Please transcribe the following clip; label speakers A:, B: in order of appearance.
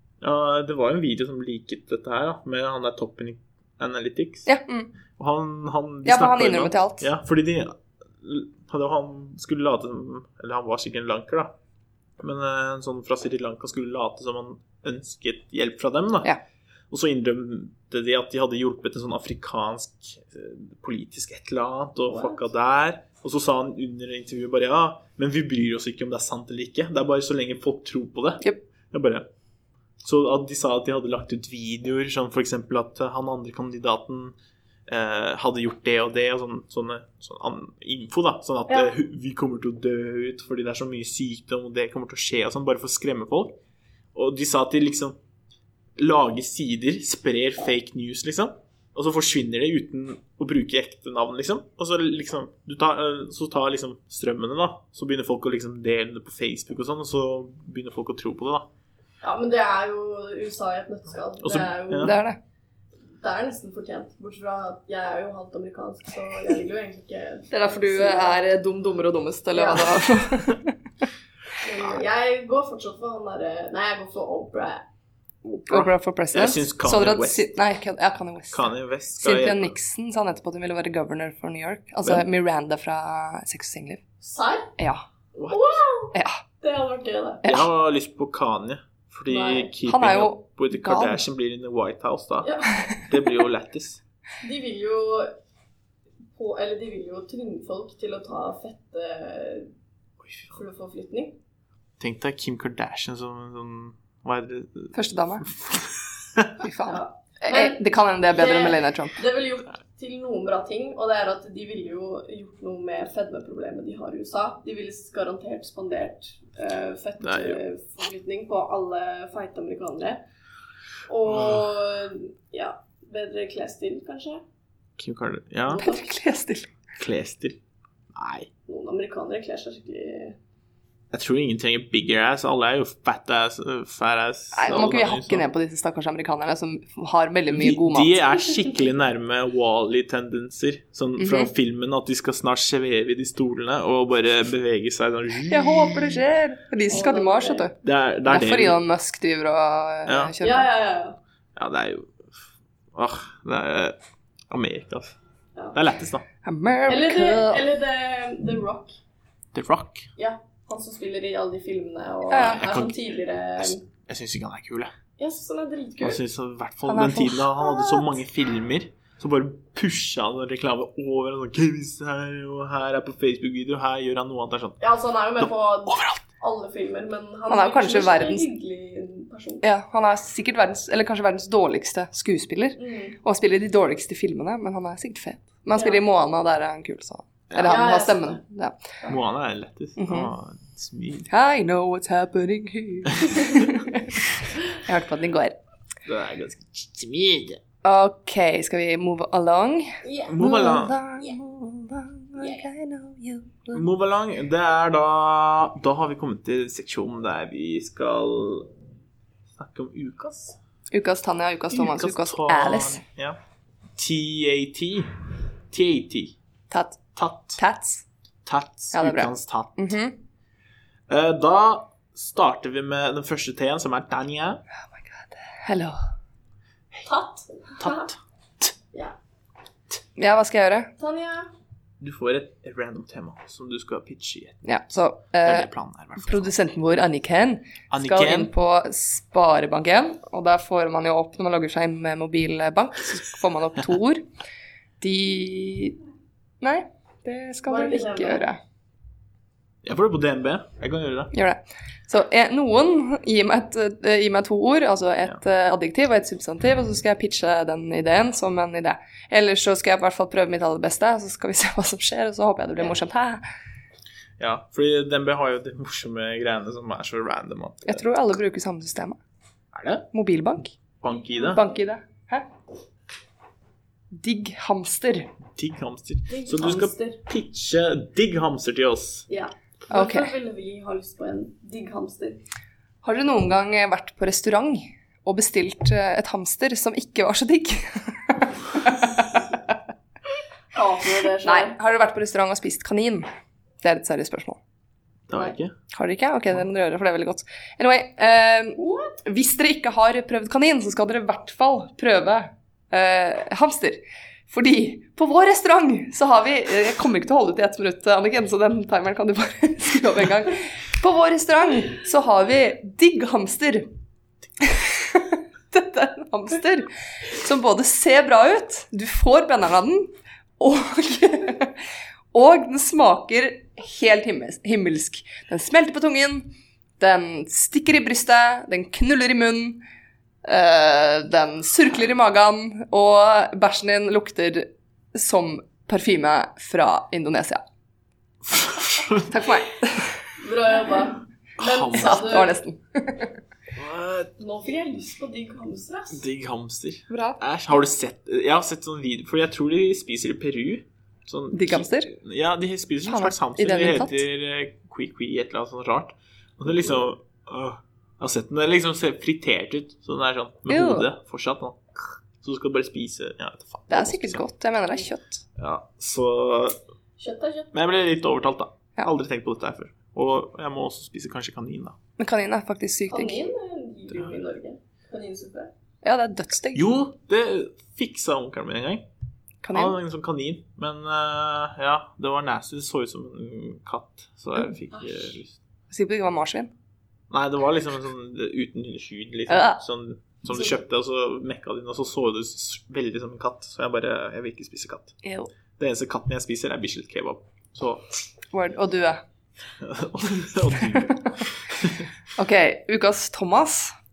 A: Ja, det var jo en video som liket dette her, da, med han der toppen i Analytics.
B: Ja, mm.
A: Og han, han, de
B: ja for
A: snakket
B: han
A: jo om-
B: innrømmet alt.
A: Ja, fordi de hadde, Han skulle late som Eller han var sikkert en lanker, da. Men eh, en sånn fra Sri Lanka skulle late som han ønsket hjelp fra dem. da
B: Ja.
A: Og så innrømte de at de hadde hjulpet en sånn afrikansk eh, politisk et eller annet, og
C: What?
A: fucka der. Og så sa han under intervjuet bare ja, men vi bryr oss ikke om det er sant eller ikke. Det er bare så lenge folk tror på det.
B: Jep.
A: Jeg bare Så at de sa at de hadde lagt ut videoer, sånn for eksempel at eh, han andre kandidaten eh, hadde gjort det og det, og sånn, sånne, sånn an- info, da. Sånn at
C: Ja.
A: eh, vi kommer til å dø ut fordi det er så mye sykdom, og det kommer til å skje, og sånn, bare for å skremme folk. Og de sa at de liksom lager sider, sprer fake news, liksom. Og så forsvinner det uten å bruke ekte navn, liksom. Og så liksom, du tar, eh, så tar liksom strømmene, da. Så begynner folk å liksom dele det på Facebook og sånn, og så begynner folk å tro på det, da.
C: Ja, men det er jo USA i et nøtteskall.
A: Og så-
C: Det er jo
A: ja.
B: Det er det.
C: Det er nesten fortjent. Bortsett fra at jeg er jo halvt amerikansk, så jeg vil jo egentlig ikke
B: Det er derfor du er dum, dummere og dummest, eller hva det var.
C: Men Jeg går fortsatt for han derre Nei, jeg går for Oprah.
B: Oprah for president.
A: Jeg synes Kanye
B: Så dere at
A: West-
B: Sy- Nei, Kan- ja, Kanye West.
A: Kanye West skal
B: Cynthia
A: hete-
B: Nixon sa nettopp at hun ville være governor for New York. Altså
A: Hvem?
B: Miranda fra Sex og singelliv.
C: Serr?
B: Ja. Eh,
A: What?
B: ja.
C: Det hadde vært gøy, det.
A: Jeg har lyst på Kanye. Fordi
C: Nei.
B: Han
A: Keeping
B: er jo
A: Up with the
B: gal.
A: Kardashian blir in the White House da.
C: Ja.
A: Det blir jo lættis.
C: De vil jo på, Eller de vil jo tvinge folk til å ta fette forflytning.
A: Tenk deg Kim Kardashian som en sånn Hva er det
B: Førstedame. Fy faen.
C: Ja.
B: Eh, Det kan hende det er bedre enn
C: Det-
B: Melania Trump.
C: Det ville gjort til noen bra ting, og det er at de ville jo gjort noe med fedmeproblemet de har i USA. De ville garantert spandert uh,
A: Nei, ja.
C: fettforflytning på alle feite amerikanere. Og ja, bedre klesstil, kanskje.
A: Kim Kardashian Ja,
B: Bedre klesstil.
A: klesstil. Nei.
C: Noen amerikanere kler seg skikkelig
A: Jeg tror ingen trenger bigger ass. Alle er jo fat ass, øh, fat ass.
B: Nei, nå må
A: Alle
B: ikke
A: kan
B: vi
A: jo
B: hakke
A: sånn.
B: ned på disse stakkars amerikanerne som har veldig mye
A: De-
B: god mat.
A: De er skikkelig nærme Wally-tendenser. Sånn fra
B: Mhm.
A: filmen at de skal snart sveve i de stolene og bare bevege seg sånn
B: Jeg håper det skjer! For de som skal til Mars, vet du.
A: Det er det. Er det.
B: Derfor
A: vi-
B: Elon Musk driver og eh,
A: Ja.
C: Ja,
B: kjører på.
C: ja, ja.
A: Ja, det er jo Åh, det er eh, Amerika, altså.
C: Ja.
A: Det er lettest, da.
C: Eller, det,
B: America!
C: eller det, The Rock.
A: The Rock.
C: Ja, han som spiller i alle de filmene og
B: Ja, ja.
A: Jeg
C: er
A: kan-
C: sånn tidligere
A: Jeg, sy- jeg syns ikke han er kul, jeg.
C: Jeg syns han er dritkul.
A: Jeg synes, I hvert fall
B: Han er
A: den
B: for
A: tiden da han hadde så
B: hot.
A: mange filmer. Så bare pusha han en reklame over en sånn quiz her, og her er på Facebook-video, her gjør han noe annet. Det er sånn
C: Ja, altså, han er jo med på
A: overalt!
C: alle filmer, men han,
B: Han er jo
C: virker
B: kanskje
C: som en
B: verdens-
C: hyggelig person.
B: Ja, han er sikkert verdens, eller kanskje verdens dårligste skuespiller.
C: Mm.
B: Og han spiller i de dårligste filmene, men han er sikkert fet. Men han spiller
C: Ja.
B: i Moana, der er han kul, så. Eller
C: Ja,
B: han
C: jeg
B: har
C: ser
B: stemmen. Ja.
A: Moana er lettest.
B: Mhm.
A: Å, smil.
B: I know what's happening here. Jeg hørte på den i går.
A: Det er ganske smid.
B: Ok, skal vi move along?
C: Yeah.
A: Move along.
B: move along, I know you will.
A: Move along. Det er da Da har vi kommet til seksjonen der vi skal snakke om ukas.
B: Ukas Tanja, ukas Thomas, ukas
A: tar-
B: Alice.
A: Ja. TAT. TAT.
B: Tat.
A: Tatt.
B: Tats.
A: Tats.
B: Ja, det er bra.
A: Ukens tatt.
B: Mhm.
A: Eh, Da starter vi med den første T-en, som er Dania.
B: Hello.
C: Tatt.
A: Tatt.
C: Ja.
B: Ja, hva skal jeg gjøre?
C: Tanja.
A: Du får et random tema som du skal pitche i.
B: Ja, så
A: Det
B: eh,
A: er det planen er, i hvert fall.
B: Produsenten vår, Anniken, skal inn
A: Anniken.
B: på Sparebank1. Og der får man jo opp, når man logger seg inn med mobilbank, så får man opp to ord. De Nei, det skal
C: Var
B: man
C: det
B: ikke
C: det?
B: gjøre.
A: Jeg får det på DNB. Jeg kan gjøre det.
B: Gjør det. Så eh, noen gir meg, et, eh, gir meg to ord, altså et eh, adjektiv og et substantiv, og så skal jeg pitche den ideen som en idé. Ellers så skal jeg i hvert fall prøve mitt aller beste, og så skal vi se hva som skjer, og så håper jeg det blir morsomt. Hæ?
A: Ja, fordi DNB har jo de morsomme greiene som er så random at
B: Jeg tror alle bruker samme systemet.
A: Er det?
B: Mobilbank.
A: Bank-ID?
B: Bank-ID. Hæ? Digg hamster.
A: Digg hamster.
C: Digg
A: Så du skal
C: hamster.
A: pitche digg hamster til oss.
C: Ja.
B: Ok.
C: Hvorfor ville vi ha lyst på en digg hamster?
B: Har dere noen gang eh, vært på restaurant og bestilt eh, et hamster som ikke var så digg?
C: Hater det
B: Nei.
C: sjøl.
B: Har dere vært på restaurant og spist kanin? Det er et seriøst spørsmål.
A: Det har jeg ikke.
B: Har dere ikke? Ok, det må dere gjøre, for det er veldig godt. Anyway, eh, hvis dere ikke har prøvd kanin, så skal dere i hvert fall prøve eh, hamster. Fordi på vår restaurant så har vi eh, Jeg kommer ikke til å holde ut i ett minutt, Anniken, så den timeren kan du bare skru opp en gang. På vår restaurant så har vi digg hamster. Dette er en hamster som både ser bra ut, du får benderen av den, og, og den smaker helt himmels- himmelsk. Den smelter på tungen, den stikker i brystet, den knuller i munnen, eh, den surkler i magen, og bæsjen din lukter som parfyme fra Indonesia. Takk for meg.
C: Bra jobba. Men sa
B: Det var
C: du
B: nesten.
A: What?
C: Nå fikk jeg lyst på digg hamster, ass.
A: Digg hamster.
B: Bra.
A: Æsj. Har du sett Jeg har sett sånn video Fordi jeg tror de spiser i Peru. Sånn,
B: Digg hamster?
A: Ja, de spiser en
B: Faen,
A: slags hamster.
B: i den
A: Det
B: inntatt?
A: heter kui-kui, et eller annet sånt rart. Og det er liksom øh, Jeg har sett den. Det er liksom ser fritert ut. Så den er sånn med
B: Jo.
A: hodet fortsatt. Sånn. Så du skal bare spise Ja, vet du faen.
B: Det er sikkert godt. Jeg mener det er kjøtt.
A: Ja, så
C: Kjøtt er kjøtt.
A: Men jeg ble litt overtalt, da.
B: Ja.
A: Aldri tenkt på dette her før. Og jeg må også spise kanskje kanin, da.
B: Men kanin er faktisk sykt digg.
C: Kanin eh, liker jo vi i Norge. Kaninsuppe.
B: Ja, det er dødsdigg.
A: Jo, det fiksa onkelen min en gang. Han
B: Kanin.
A: hadde en sånn kanin, men eh, ja, det var nasty. Det så ut som en katt, så jeg fikk eh,
C: Æsj.
A: lyst
B: Sikkert det ikke var marsvin.
A: Nei, det var liksom en sånn uten hud, liksom.
B: Ja.
A: Sånn, som du kjøpte, og så mekka din, og så så du s- veldig som en katt. Så jeg bare Jeg vil ikke spise katt.
B: Jo.
A: Det eneste katten jeg spiser, er Bislett kebab. Så
B: Word. Og du er.
A: Og du.
B: Ok, ukas Thomas.